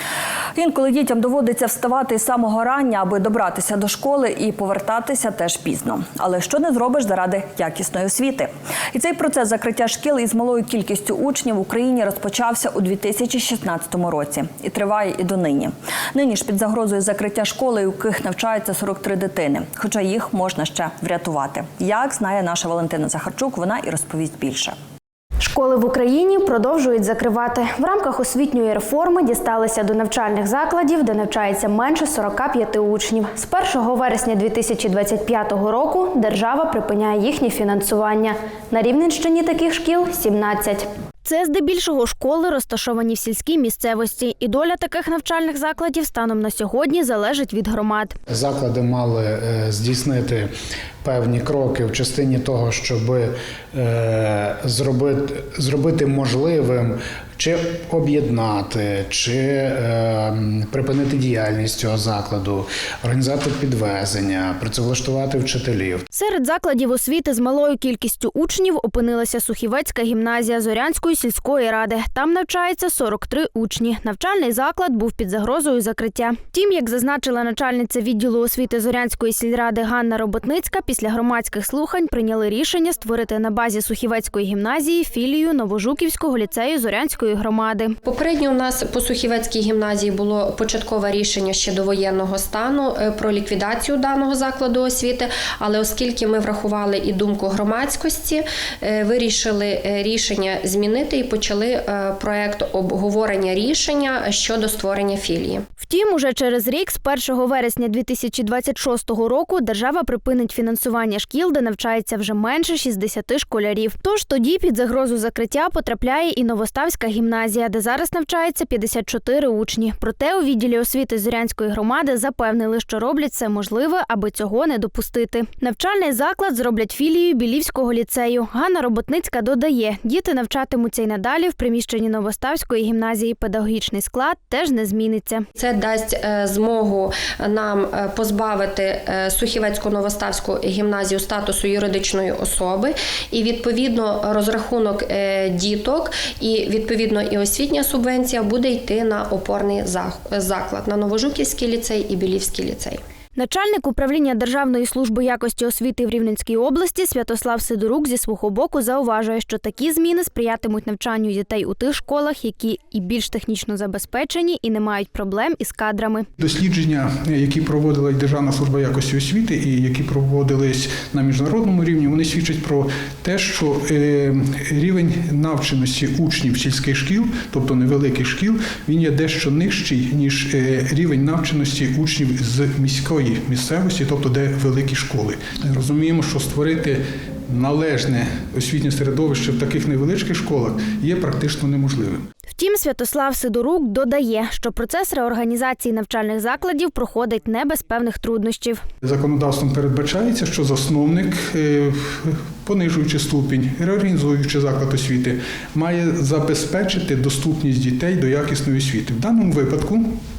Інколи дітям доводиться вставати з самого рання, аби добратися до школи і повертатися теж пізно. Але що не зробиш заради якісної освіти? І цей процес закриття шкіл із малою кількістю учнів в Україні розпочався у 2016 році і триває і донині. Нині ж під загрозою закриття школи, у яких навчаються 43 дитини, хоча їх можна ще врятувати. Як знає наша Валентина Захарчук, вона і розповість більше. Школи в Україні продовжують закривати. В рамках освітньої реформи дісталися до навчальних закладів, де навчається менше 45 учнів. З 1 вересня 2025 року держава припиняє їхнє фінансування. На Рівненщині таких шкіл 17. Це здебільшого школи, розташовані в сільській місцевості, і доля таких навчальних закладів станом на сьогодні залежить від громад. Заклади мали е, здійснити певні кроки в частині того, щоб е, зробити, зробити можливим чи об'єднати, чи е, припинити діяльність цього закладу, організувати підвезення, працевлаштувати вчителів. Серед закладів освіти з малою кількістю учнів опинилася Сухівецька гімназія Зорянської сільської ради. Там навчається 43 учні. Навчальний заклад був під загрозою закриття. Втім, як зазначила начальниця відділу освіти Зорянської сільради Ганна Роботницька, після громадських слухань прийняли рішення створити на базі Сухівецької гімназії філію Новожуківського ліцею Зорянської громади. Попередньо у нас по Сухівецькій гімназії було початкове рішення ще до воєнного стану е, про ліквідацію даного закладу освіти. Але оскільки ми врахували і думку громадськості, е, вирішили е, рішення змінити і почали проект обговорення рішення щодо створення філії. Втім, уже через рік, з 1 вересня 2026 року, держава припинить фінансування шкіл, де навчається вже менше 60 школярів. Тож тоді під загрозу закриття потрапляє і Новоставська гімназія, де зараз навчається 54 учні. Проте у відділі освіти Зорянської громади запевнили, що роблять все можливе, аби цього не допустити. Навчальний заклад зроблять філією Білівського ліцею. Ганна Роботницька додає, діти навчатимуться й надалі в приміщенні Новоставської гімназії. Педагогічний склад теж не зміниться. Це дасть е, змогу нам е, позбавити е, Сухівецьку Новоставську гімназію статусу юридичної особи, і відповідно розрахунок діток, і відповідно і освітня субвенція буде йти на опорний заклад на Новожуківський ліцей і Білівський ліцей. Начальник управління Державної служби якості освіти в Рівненській області Святослав Сидорук зі свого боку зауважує, що такі зміни сприятимуть навчанню дітей у тих школах, які і більш технічно забезпечені, і не мають проблем із кадрами. Дослідження, які проводила Державна служба якості освіти, і які проводились на міжнародному рівні, вони свідчать про те, що е, рівень навченості учнів сільських шкіл, тобто невеликих шкіл, він є дещо нижчий ніж е, рівень навченості учнів з міської місцевості, тобто де великі школи. Розуміємо, що створити належне освітнє середовище в таких невеличких школах є практично неможливим. Втім, Святослав Сидорук додає, що процес реорганізації навчальних закладів проходить не без певних труднощів. Законодавством передбачається, що засновник, е, понижуючи ступінь, реорганізуючи заклад освіти, має забезпечити доступність дітей до якісної освіти. В даному випадку